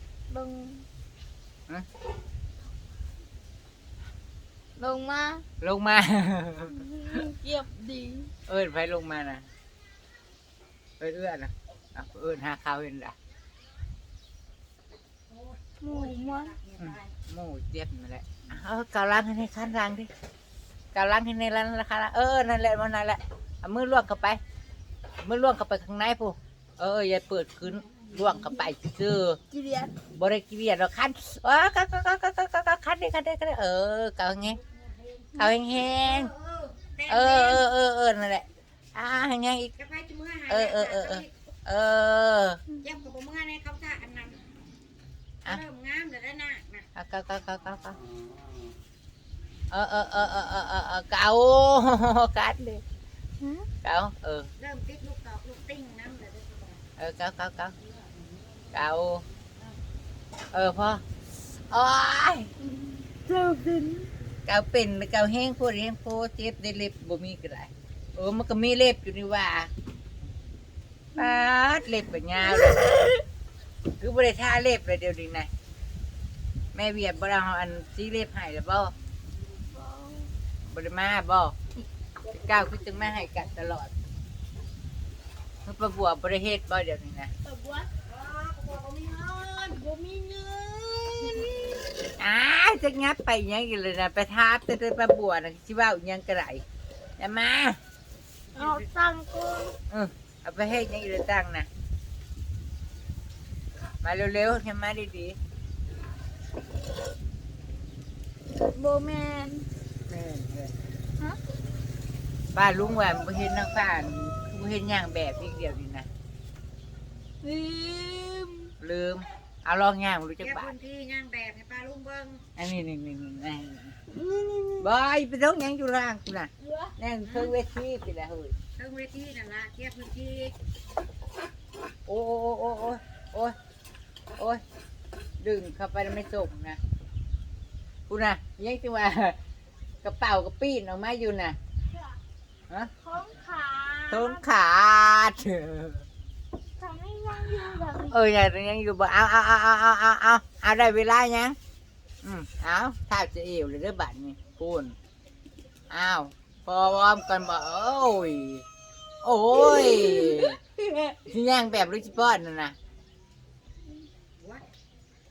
ลงฮะลงมาลงมา เก็บดีเอิ้นไปลงมานะเอิ้นเอื้อนะเอาเอิ้นหาข้าวเห็นละหมูมัน หมู่เจ็ดนั่นแหละเออกาลังให้ในขั้นรังดิกาลังให้ในร้านราคาเออนั่นแหละมันนั่นแหละอามือล่วงเข้าไปมือล่วงเข้าไปข้างในผู้เอออย่าเปิดขึ้นล่วงเข้าไปซื้อกีเบียนบริกิเบียนเราคันอ๋าคันคันคันคันคันคันคันได้คันได้คันได้เออเกาไงเกาแห้งเออเออเออเออนั่นแหละอ่าไงอีกเออเออเออเออเออยังกับเมื่อในเขาจะอันนั้นเริ่มงามเลยนะ เอากาวกาวกาวกาวกาวเออเออเออเออเออเออเออเกากัดดิเกาเออเริ่มติดลูกตอกลูกติ้งน้ำแต่ได้สบายเออเกาเกาเกาเกาเออพ่อโอ้ยเจ้าดินเกาเป็นเกาแห้งโพดแห้งโพดเจ็บได้เล็บบ่มีก็ได้เออมันก็มีเล็บอยู่นี่ว่าปาดเล็บก็ยาวเลยคือบ่ได้ทาเล็บเลยเดี๋ยวนี้นะ แม่เวียดบ่ได้เอาอันสีเล็บให้แล้วบ่บ่ได้มาบ่เก้าวคือจึงมาให้กันตลอดเพิ่นประบัวบ่ได้เฮ็ดบ่เดี๋ยวนี้นะแบบว่าอ๋อบ่บ่มีเงินบ่มีเงินอ้ายจะงับไปหยังอีกเลยนะไปทาบแต่แต่ประบัวน่ะสิเว้าหยังก็ได้อย่ามาเอาตังค์กูเออเอาไปให้ยังอีกตั้งนะมาเร็วๆให้มาดี โบแมนๆฮะป้าลุงว่าบ่เห็นนางฟ้าบ่เห็นย่างแบบอีกเดียวนี่นะลืมลืมเอาลองย่างรู้จักเก็บบาทพื้นที่ย่างแบบให้ป้าลุงเบิ่งอันนี้นี่นี่นี่นี่นี่นี่นี่บอยไปต้องยังอยู่ล่างกูน่ะเหลือแน่งเครื่องเวทีไปแล้วเฮ้ยเทิงเวทีนั่นล่ะเก็บพื้นที่โอ้โอ้โอ้โอ้โอ้ยโอ้ย ดึงเข้าไปแล้วไม่ส่งนะกูน่ะยังจังว่ากระเป๋ากระปีนออกมาอยู่น่ะฮะท้องขาต้นขาดทำให้ยังอยู่แบบนี้เออยังยังอยู่บ่เอาเอาเอาเอาเอาเอาเอาเอาได้เวลายังอืมเอาถ้าจะเอวเลยเด้อบัดนี้ปูนอ้าวพอวอร์มกันบ่โอ้ยโอ้ยที่ย่างแบบลูกจิปอนนั่นน่ะ หัว